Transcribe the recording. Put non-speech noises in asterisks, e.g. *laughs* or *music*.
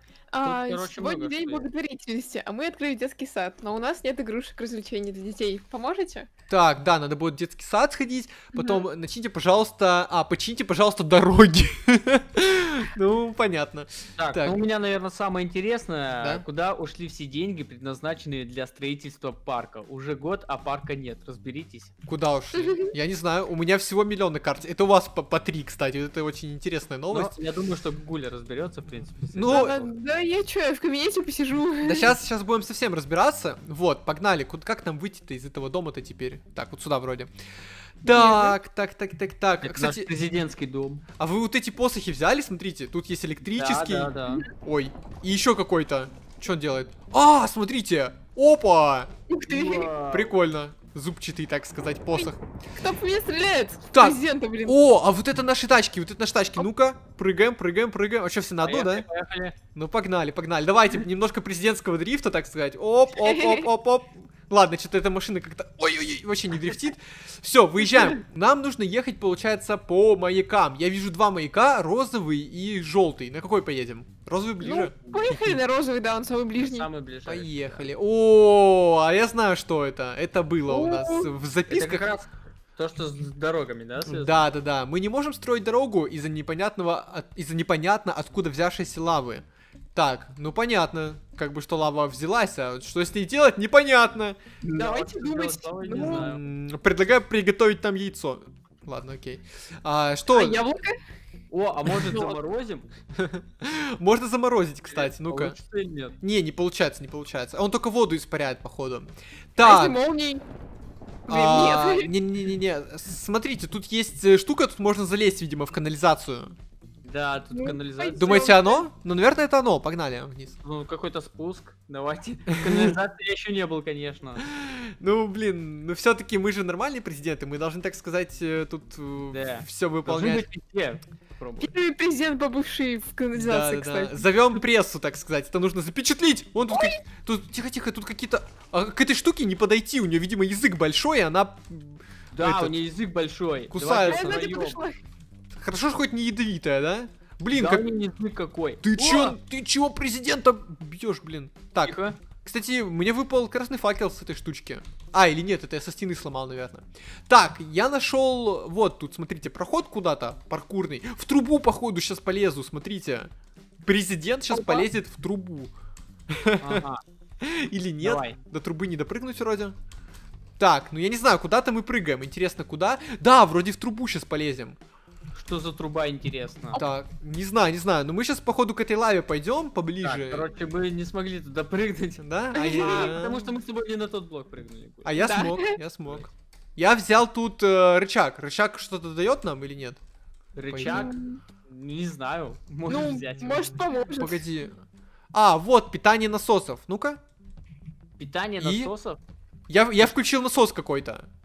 А, короче, сегодня день есть. благотворительности, а мы открыли детский сад, но у нас нет игрушек развлечений для детей. Поможете? Так, да, надо будет в детский сад сходить. Потом начните, пожалуйста... А, почините, пожалуйста, дороги. *laughs* Ну, понятно. Так, так. ну у меня, наверное, самое интересное, Да? куда ушли все деньги, предназначенные для строительства парка. Уже год, а парка нет. Разберитесь. Куда ушли? *laughs* Я не знаю. У меня всего миллион на карте. Это у вас по, по три, кстати. Это очень интересная Но новость. я думаю, что Гуля разберется, в принципе. Ну, Да, да, я чё, я в кабинете посижу. Да сейчас, сейчас будем совсем разбираться. Вот, погнали. Как нам выйти-то из этого дома-то теперь? Так, вот сюда вроде. Так, так, так, так, так. Это Кстати, наш президентский дом. а вы вот эти посохи взяли? Смотрите, тут есть электрический. Да, да, да. Ой, и еще какой-то. Что он делает? А, смотрите! Опа! Ух ты. Прикольно. Зубчатый, так сказать, посох. Кто по мне стреляет? Так. Президента, блин. О, а вот это наши тачки, вот это наши тачки. Ну-ка, прыгаем, прыгаем, прыгаем. А что, все на одну, да? Поехали, поехали. Ну, погнали, погнали. Давайте немножко президентского дрифта, так сказать. Оп, оп, оп, оп, оп. Ладно, что-то эта машина как-то... Ой-ой-ой, вообще не дрифтит. Все, выезжаем. Нам нужно ехать, получается, по маякам. Я вижу два маяка, розовый и желтый. На какой поедем? Розовый ближе? Ну, поехали на розовый, да, он самый ближний. Самый ближайший. Поехали. О, а я знаю, что это. Это было у нас в Это как записках. раз то, что с дорогами, да, связано? Да, да, да. Мы не можем строить дорогу из-за непонятного, из-за непонятно откуда взявшейся лавы. Так, ну понятно, как бы что лава взялась, а что с ней делать, непонятно. Давайте думать. давай, не Ну, Предлагаю приготовить там яйцо. Ладно, окей. А, что? А яблоко? О, а может Ну, заморозим? *laughs* Можно заморозить, кстати, ну-ка. Не, не получается, не получается. Он только воду испаряет, походу. А Так. а, нет. Не-не-не-не. Смотрите, тут есть э, штука, тут можно залезть, видимо, в канализацию. Да, тут Ну, канализация. Думаете, оно? Ну, наверное, это оно. Погнали вниз. Ну, какой-то спуск. Давайте. Канализации я еще не был, конечно. *laughs* Ну, блин, ну все-таки мы же нормальные президенты, мы должны, так сказать, э, тут Да. все выполнять. Первый президент, побывший в канализации, кстати. Зовем прессу, так сказать. Это нужно запечатлить. Вон тут, тут тихо-тихо, тут какие-то. А к этой штуке не подойти. У нее, видимо, язык большой, и она. Да, у нее язык большой. кусается. Хорошо, что хоть не ядовитая, да? Блин, Да, как. язык какой. Ты О, чё, ты чего президента бьешь, блин? Так, тихо. Кстати, мне выпал красный факел с этой штучки. А, или нет, это я со стены сломал, наверное. Так, я нашел, вот тут, смотрите, проход куда-то, паркурный. В трубу, походу, сейчас полезу, смотрите. Президент сейчас Опа. полезет в трубу. Ага. *laughs* Или нет? Давай. До трубы не допрыгнуть вроде. Так, ну я не знаю, куда-то мы прыгаем. Интересно, куда? Да, вроде в трубу сейчас полезем. Что за труба, интересно? Так, не знаю, не знаю. Но мы сейчас, походу, к этой лаве пойдем Так, поближе. короче, мы не смогли туда прыгнуть. *laughs* Да? А, я... *laughs* потому что мы с тобой не на тот блок прыгнули. а я Да. смог, я *laughs* смог. Я взял тут э, рычаг. Рычаг что-то дает нам или нет? Рычаг? Не знаю. Можешь Ну, взять. может, поможет. Погоди. А, вот, питание насосов. Ну-ка. Питание И? насосов? Я, я включил насос какой-то.